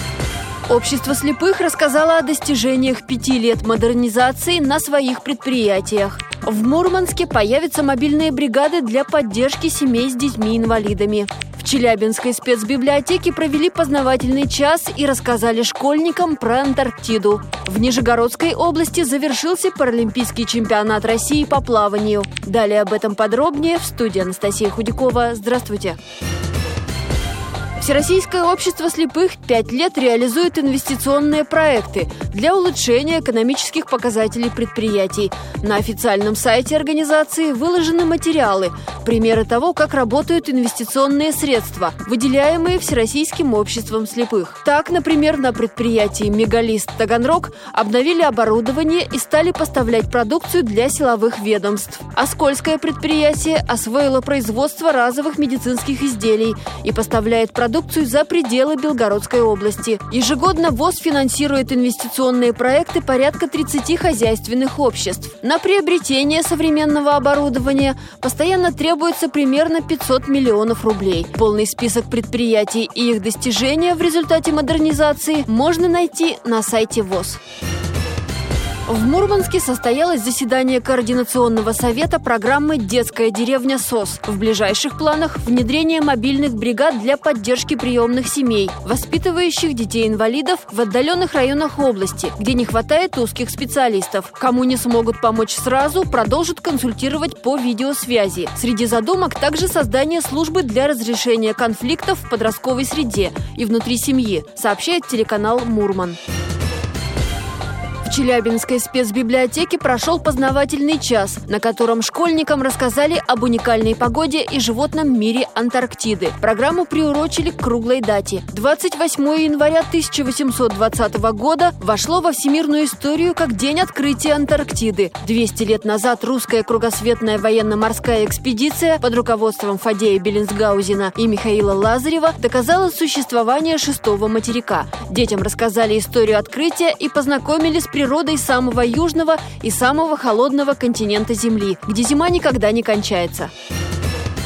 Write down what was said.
Общество слепых рассказало о достижениях пяти лет модернизации на своих предприятиях. В Мурманске появятся мобильные бригады для поддержки семей с детьми-инвалидами. В Челябинской спецбиблиотеке провели познавательный час и рассказали школьникам про Антарктиду. В Нижегородской области завершился Паралимпийский чемпионат России по плаванию. Далее об этом подробнее в студии Анастасия Худякова. Здравствуйте. Здравствуйте. Всероссийское общество слепых пять лет реализует инвестиционные проекты для улучшения экономических показателей предприятий. На официальном сайте организации выложены материалы, примеры того, как работают инвестиционные средства, выделяемые Всероссийским обществом слепых. Так, например, на предприятии «Мегалист Таганрог» обновили оборудование и стали поставлять продукцию для силовых ведомств. Оскольское предприятие освоило производство разовых медицинских изделий и поставляет продукцию продукцию за пределы Белгородской области. Ежегодно ВОЗ финансирует инвестиционные проекты порядка 30 хозяйственных обществ. На приобретение современного оборудования постоянно требуется примерно 500 миллионов рублей. Полный список предприятий и их достижения в результате модернизации можно найти на сайте ВОЗ. В Мурманске состоялось заседание Координационного совета программы «Детская деревня СОС». В ближайших планах внедрение мобильных бригад для поддержки приемных семей, воспитывающих детей-инвалидов в отдаленных районах области, где не хватает узких специалистов. Кому не смогут помочь сразу, продолжат консультировать по видеосвязи. Среди задумок также создание службы для разрешения конфликтов в подростковой среде и внутри семьи, сообщает телеканал «Мурман». В Челябинской спецбиблиотеке прошел познавательный час, на котором школьникам рассказали об уникальной погоде и животном мире Антарктиды. Программу приурочили к круглой дате. 28 января 1820 года вошло во всемирную историю как День открытия Антарктиды. 200 лет назад русская кругосветная военно-морская экспедиция под руководством Фадея Беллинсгаузена и Михаила Лазарева доказала существование шестого материка. Детям рассказали историю открытия и познакомили с природой самого южного и самого холодного континента Земли, где зима никогда не кончается.